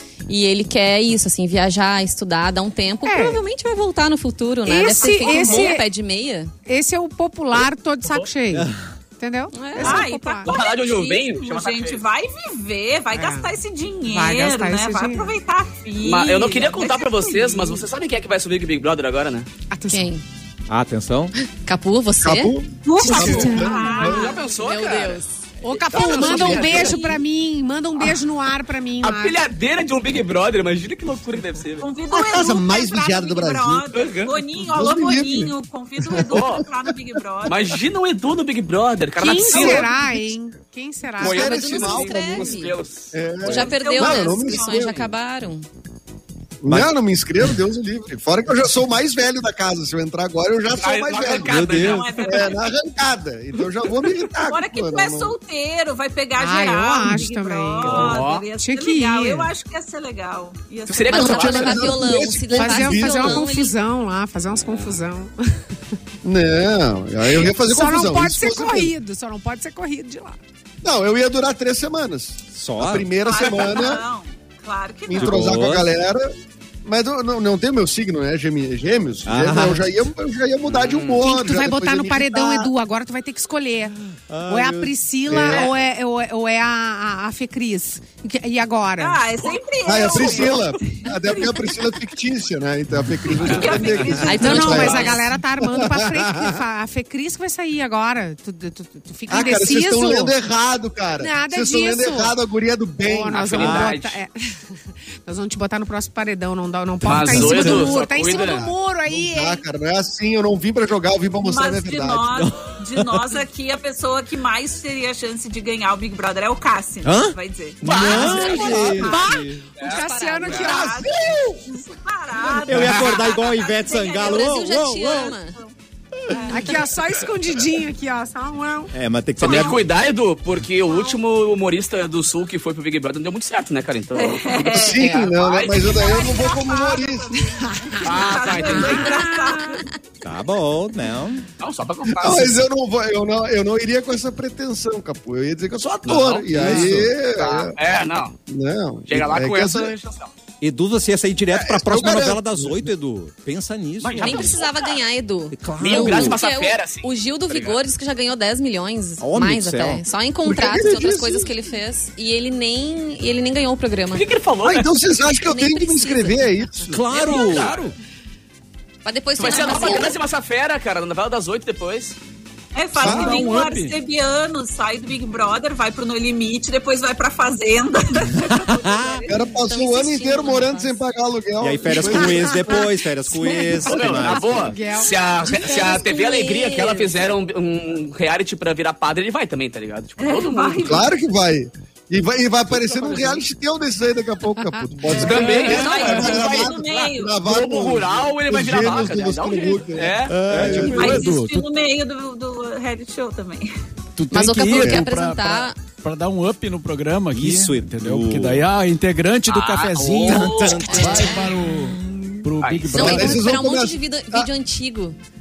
E ele quer isso, assim, viajar, estudar, dar um tempo. É. Provavelmente vai voltar no futuro, né? Esse- Deve ter feito esse- um bom pé de meia. Esse é o popular, tô de saco cheio. Entendeu? É. Esse é Ah, o e tá popular. Vamos falar de onde eu corretíssimo, venho? Chama gente. saco Vai viver, vai É. gastar esse dinheiro, Vai gastar né? esse vai dinheiro. aproveitar a filha. Mas eu não queria contar vai pra ser vocês, feliz. mas vocês sabem quem é que vai subir com o Big Brother agora, né? Atenção. Quem? Atenção. Capu, você? Capu? Por favor. Capu. Ah, Já pensou, Meu cara? Deus. Ô, Capu, eu manda sabia. um beijo pra mim. Manda um beijo no ar pra mim. A Marcos. pilhadeira de um Big Brother, imagina que loucura que deve ser. velho. Convido o A Edu pra casa mais entrar no vigiada do Big Brasil. Brother. Boninho, Deus alô me livre. Boninho. Convido o Edu Ó. pra entrar no Big Brother. Imagina o Edu no Big Brother, cara, na Quem piscina. será, hein? Quem será? Moeda Mas Esse tu não mal, se Com os inscreve. pelos. É. Já perdeu, Não, né? eu não As me inscrições inscrevo. já acabaram. Não, não me inscrevo, Deus o livre. Fora que eu já sou o mais velho da casa. Se eu entrar agora, eu já sou Ah, o mais na velho. arrancada, Deus. já. Não, é É, verdade. na arrancada. Então eu já vou militar. Agora que Mano, tu é não- solteiro, vai pegar Ah, geral. eu no acho Big também. Ó. Brother, ia ser Tinha que legal. ir. Eu acho que ia ser legal. Ia ser Seria Mas que não eu dá pra tava levar analisando violão. esse Se levasse Fazer, fazer uma violão, ele... confusão lá, fazer umas confusão. Não, aí eu ia fazer Só confusão. não pode isso ser com certeza. corrido, só não pode ser corrido de lá. Não, eu ia durar três semanas. Só. A primeira claro que semana, Não, claro que me não. entrosar com boa. a galera. Mas eu não, não tem meu signo, né? Gême- Gêmeos. Ah. Gêmeos, eu, já ia, eu já ia mudar de Quem humor. que tu já vai depois botar ia no me paredão, irritar. Edu? Agora tu vai ter que escolher. ou é a Priscila É. ou, é, ou, é- ou é a, a, a Fecris. E que- E agora? Ah, é sempre eu. Ah, é a Priscila. Até porque a Priscila é fictícia, né? Então a Fecris vai Porque a surpreender. Fecris- aqui. Aí tu não, não, Então, mas vai. a galera tá armando pra frente. que fa- A Fecris que vai sair agora. Tu, tu, tu- tu fica Ah, cara, vocês indeciso. estão lendo errado, cara. Nada Vocês estão lendo disso. errado a guria do bem. Pô, nós, vamos Afinidade. botar, é. nós vamos te botar no próximo paredão. Não, dá, não pode Mas tá em cima hoje, do Edu, muro. só Tá em cima cuida. do muro aí, Ah, hein? cara, não é assim. Eu não vim pra jogar, eu vim pra mostrar a Mas minha de verdade. nós, de nós aqui, a pessoa que mais teria a chance de ganhar o Big Brother é o Cássio. Hã? Vai dizer. Bah, o Cassiano aqui, ó. Disparado. Eu ia acordar igual a Ivete O Sangalo. Brasil Uou, já uou, te uau. ama. Aqui, ó, só escondidinho aqui, ó. Só um. um. É, mas tem que Você ser tem minha que cuidar, Edu, porque o último humorista do Sul que foi pro Big Brother não deu muito certo, né, cara? Então. É, Sim, não, né? vai. mas eu, daí eu não vou como humorista. Ah, tá, É entendi. Tá bom, não. Não, só pra Não, comparar. mas eu não, vou, eu, não, eu não iria com essa pretensão, Capu. Eu ia dizer que eu sou ator. Não, e aí. Tá. É, não. Não. Chega lá É com que essa. né? eu- chancela. Edu, você ia sair direto pra próxima garanto. novela das oito, Edu. Pensa nisso. Mas já Nem precisava ganhar, Edu. Claro. Mil graus de Porque passar É o- fera, assim. O Gil do Tá Vigor disse que já ganhou 10 milhões, Homem mais do até. céu. Só em Por contratos que e ele outras disse coisas isso? que ele fez. E ele nem, e ele nem ganhou o programa. Por que, que ele falou? Ah, né? então vocês acham que eu Nem tenho que me precisa. inscrever? É isso? Claro! Claro. Pra depois Tu vai ser a uma nova vacina. grande massa fera, cara, na novela das oito depois. É fácil Vai que dar nem um um up. arcebiano sai do Big Brother, vai pro No Limite, depois vai pra Fazenda. O cara passou Tão o ano insistindo, inteiro morando rapaz. sem pagar aluguel. E aí, férias com o ex depois, férias com o ex. Ô, que meu, na mais? boa, se a, se a TV com Alegria que ela ele. fizeram um, um reality pra virar padre, ele vai também, tá ligado? Tipo, todo mundo. Claro que vai. E vai, e vai aparecer num reality teu desse aí daqui a pouco, Capu. Tu Pode Também, ele Não, vai, ele ele vai vai no meio. gravar Globo Rural, ele vai virar vaca, né? Dá um jeito. É, é, tipo, Mas Edu, existe no meio do, do reality show também. Tu tem Mas o que Capu ir, quer Edu, pra- apresentar para dar um up no programa aqui. Isso, entendeu? Edu. Porque daí a integrante do Ah, cafezinho oh. vai para o pro Big Não, Brother. eu vou Vocês recuperar um vão monte de vida- vídeo antigo.